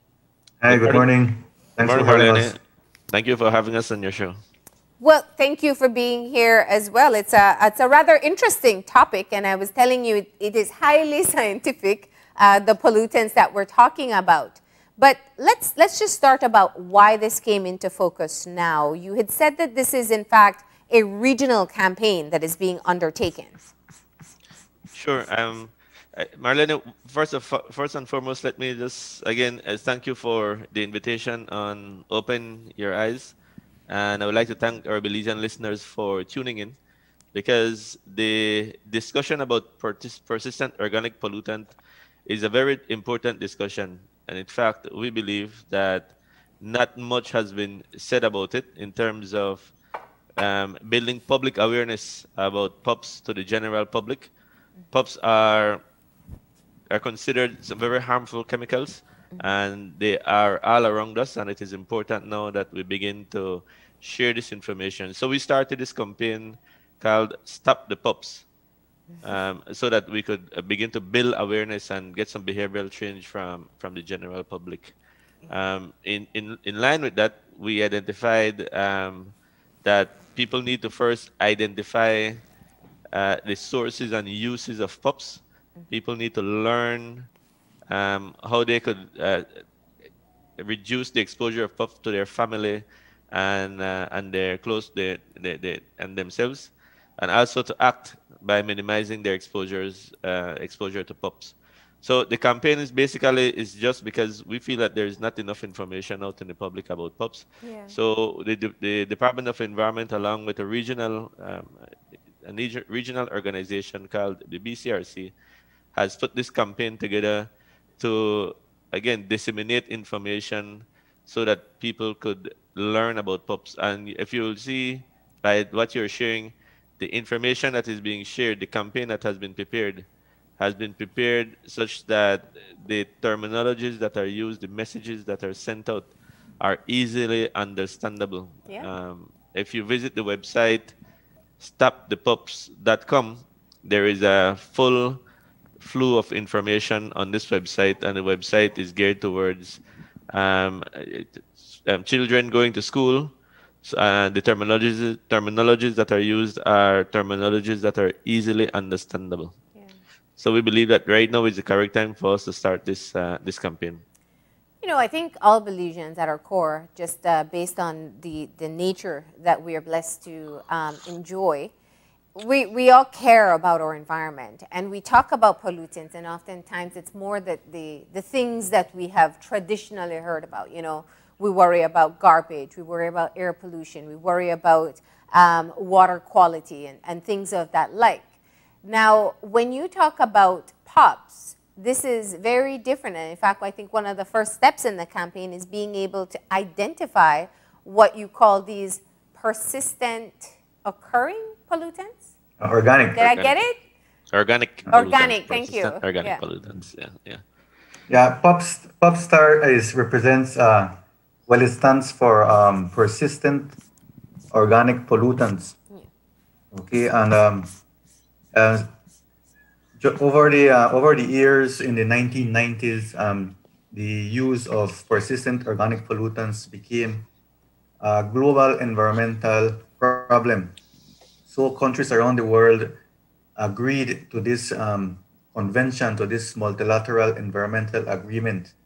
Hi, good morning. Thanks good morning, for having us. Thank you for having us on your show. Well, thank you for being here as well. It's a, it's a rather interesting topic, and I was telling you it is highly scientific, uh, the pollutants that we're talking about. But let's, let's just start about why this came into focus now. You had said that this is, in fact, a regional campaign that is being undertaken. Sure. Um, Marlene, first, of, first and foremost, let me just again uh, thank you for the invitation on Open Your Eyes. And I would like to thank our Belizean listeners for tuning in because the discussion about persistent organic pollutant is a very important discussion. And in fact, we believe that not much has been said about it in terms of um, building public awareness about POPs to the general public. POPs are are considered some very harmful chemicals and they are all around us and it is important now that we begin to share this information. So we started this campaign called stop the POPs um, so that we could uh, begin to build awareness and get some behavioral change from from the general public. Um, in, in in line with that we identified um, that people need to first identify uh, the sources and uses of POPs People need to learn um, how they could uh, reduce the exposure of puff to their family and uh, and their close they, they, and themselves, and also to act by minimizing their exposures uh, exposure to pups. So the campaign is basically is just because we feel that there is not enough information out in the public about pups. Yeah. So the, the Department of Environment, along with a regional um, a regional organization called the BCRC, has put this campaign together to, again, disseminate information so that people could learn about POPs. And if you'll see by what you're sharing, the information that is being shared, the campaign that has been prepared, has been prepared such that the terminologies that are used, the messages that are sent out, are easily understandable. Yeah. Um, if you visit the website stopthepops.com, there is a full flow of information on this website, and the website is geared towards um, um, children going to school. So, uh, the terminologies terminologies that are used are terminologies that are easily understandable. Yeah. So we believe that right now is the correct time for us to start this uh, this campaign. You know, I think all Belizeans at our core, just uh, based on the, the nature that we are blessed to um, enjoy, we, we all care about our environment and we talk about pollutants and oftentimes it's more that the, the things that we have traditionally heard about. You know, we worry about garbage, we worry about air pollution, we worry about um, water quality and, and things of that like. Now, when you talk about POPs, this is very different. And in fact, I think one of the first steps in the campaign is being able to identify what you call these persistent occurring pollutants? Organic. Did I get it? Organic. Organic. Thank you. Organic yeah. pollutants. Yeah, yeah. Yeah, POPS, POPSTAR is represents uh, well, it stands for um, persistent organic pollutants. Yeah. Okay, and um, uh, over the uh, over the years in the 1990s, um, the use of persistent organic pollutants became a global environmental problem so countries around the world agreed to this um, convention, to this multilateral environmental agreement